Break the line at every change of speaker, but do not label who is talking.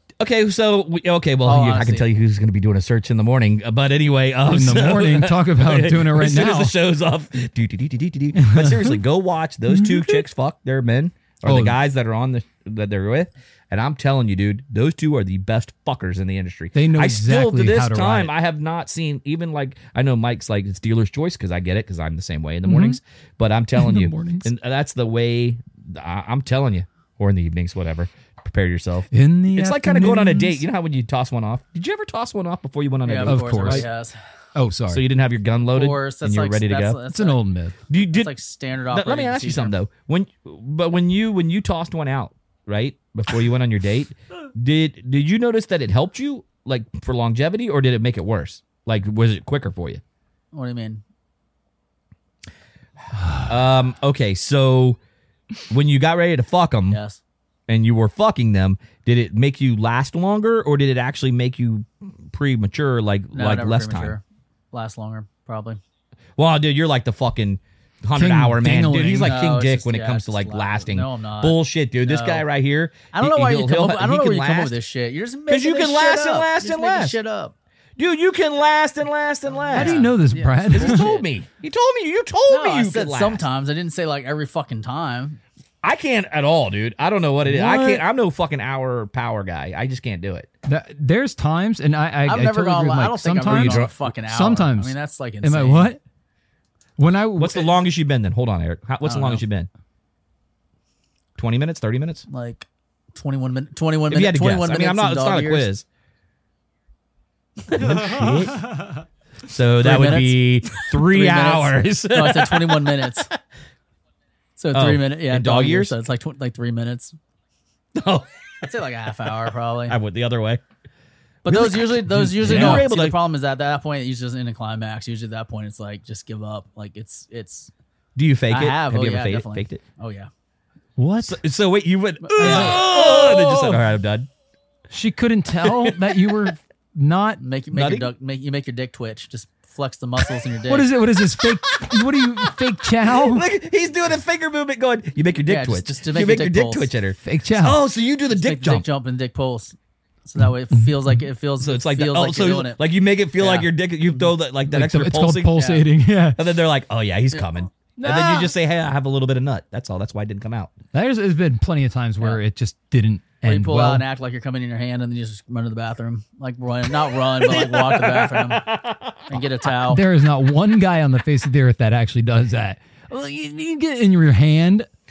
Okay, so we, okay, well,
Oh,
you, I can
honestly.
tell you who's going to be doing a search in the morning. Uh, But anyway, um,
in the
so-
morning, talk about doing it right
as soon
now.
as the show's off. Do, do, do, do, do, do, do. But seriously, go watch those two chicks fuck their men or the
Oh.
guys that are on the that they're with. And I'm telling you, dude, those two are the best fuckers in the industry.
They know
I still to
exactly
this
how to ride
time
it.
I have not seen even like I know Mike's like it's dealer's choice because I get it because I'm the same way in
Mm-hmm.
the mornings. But I'm telling
the
you,
mornings.
and that's the way I, I'm telling you, or in the evenings, whatever. Prepare yourself.
In the
It's like kind of going on a date.
afternoons.
You know how when you toss one off? Did you ever toss one off before you went on a
Yeah,
date?
Of
of course, everybody
course.
has.
Oh, sorry.
So you didn't have your gun loaded
Of course,
and
that's
you were
like
ready to
that's,
go.
That's,
it's an
like-
old myth.
you did.
It's like standard
let,
operating.
let me ask you
procedure.
something though. When, but when you when you tossed one out, right before you went on your date, did did you notice that it helped you like for longevity, or did it make it worse? Like, was it quicker for you?
What do you mean?
Um. Okay. So when you got ready to fuck them
Yes.
and you were fucking them, did it make you last longer, or did it actually make you premature, like
No,
like
never
less time?
premature. Last longer, probably.
Well, dude, you're like the fucking hundred
King
hour man, dude. He's
Ding-a-ling.
No,
like King
it's
Dick
just-
when it
yeah,
comes
it's
to
just
like
loud.
lasting.
No, I'm not.
Bullshit, dude. This
No.
guy right here.
I don't know
he-
why you
he'll-
come
he'll-
up. I don't
he
know
can
where you come up
last.
with this shit. You're just
'Cause
because
you can last and last and last.
Shit up.
dude. You can last and last and last.
How do you know this,
Yeah.
Brad?
This
He
is-
told me. He told me. You told
No,
me you
I
could
said
last.
sometimes. I didn't say like every fucking time.
I can't at all, dude. I don't know what it is. I
What?
can't. I'm no fucking hour power guy. I just can't do it.
That- there's times, and I, I
I've
I
never
totally agree with
gone. li- I
Mike.
don't think I've
sometimes,
ever gone a fucking hour.
Sometimes.
I mean, that's like
am
insane.
I what? When I
What's the longest you've been then? Hold on, Eric. How, what's the longest you've been? Twenty minutes? Thirty minutes?
Like twenty one minutes. Twenty one
If you had
minutes.
to guess,
Twenty
I
one
mean,
minutes.
I'm not.
in
It's not
dog
a
years.
quiz. Oh, shit. So that would be three,
Three minutes.
hours.
no, I said twenty one minutes. So three
Oh,
minutes. Yeah,
in dog
years,
years?
So it's like tw- like three minutes.
oh,
I'd say like a half hour probably.
I went the other way.
But those usually those usually
Yeah.
don't.
We're able
See,
to-
the problem is that at that point it usually doesn't end in climax. Usually at that point it's like just give up. Like it's it's.
Do you fake
I
it?
have. oh,
you
yeah,
ever faked it?
definitely.
faked it?
Oh yeah.
what
So wait, you went. Oh, and then just said, "All right, I'm done."
she couldn't tell that you were not.
Make make
Nutty?
your duck, make you make your dick twitch. Just flex the muscles in your dick.
What is it? What is this fake? What are you fake chow?
Look, he's doing a finger movement, going, "You make your dick
Yeah, just-
twitch.
just to
you
make your
make your
dick
dick
pulse.
twitch at her."
Fake chow.
Oh, so you do the
Make
dick
the
jump.
dick jump and dick pulse. So that way it feels like it feels.
So it's like
feels
the, oh,
like
so
you're doing it.
like you make it feel like
Yeah.
your dick. You throw that like that
Like the-
extra
it's
pulsing,
called pulsating. Yeah.
and then they're like, "Oh yeah, he's coming." And then you just say, "Hey, I have a little bit of nut." That's all. That's why it didn't come out.
There's, there's been plenty of times where it just didn't
Where you
end
pull
well.
out and act like you're coming in your hand, and then you just run to the bathroom, like run, not run, but like walk to the bathroom and get a towel.
There is not one guy on the face of the earth that actually does that. Well, You, you get it in your hand.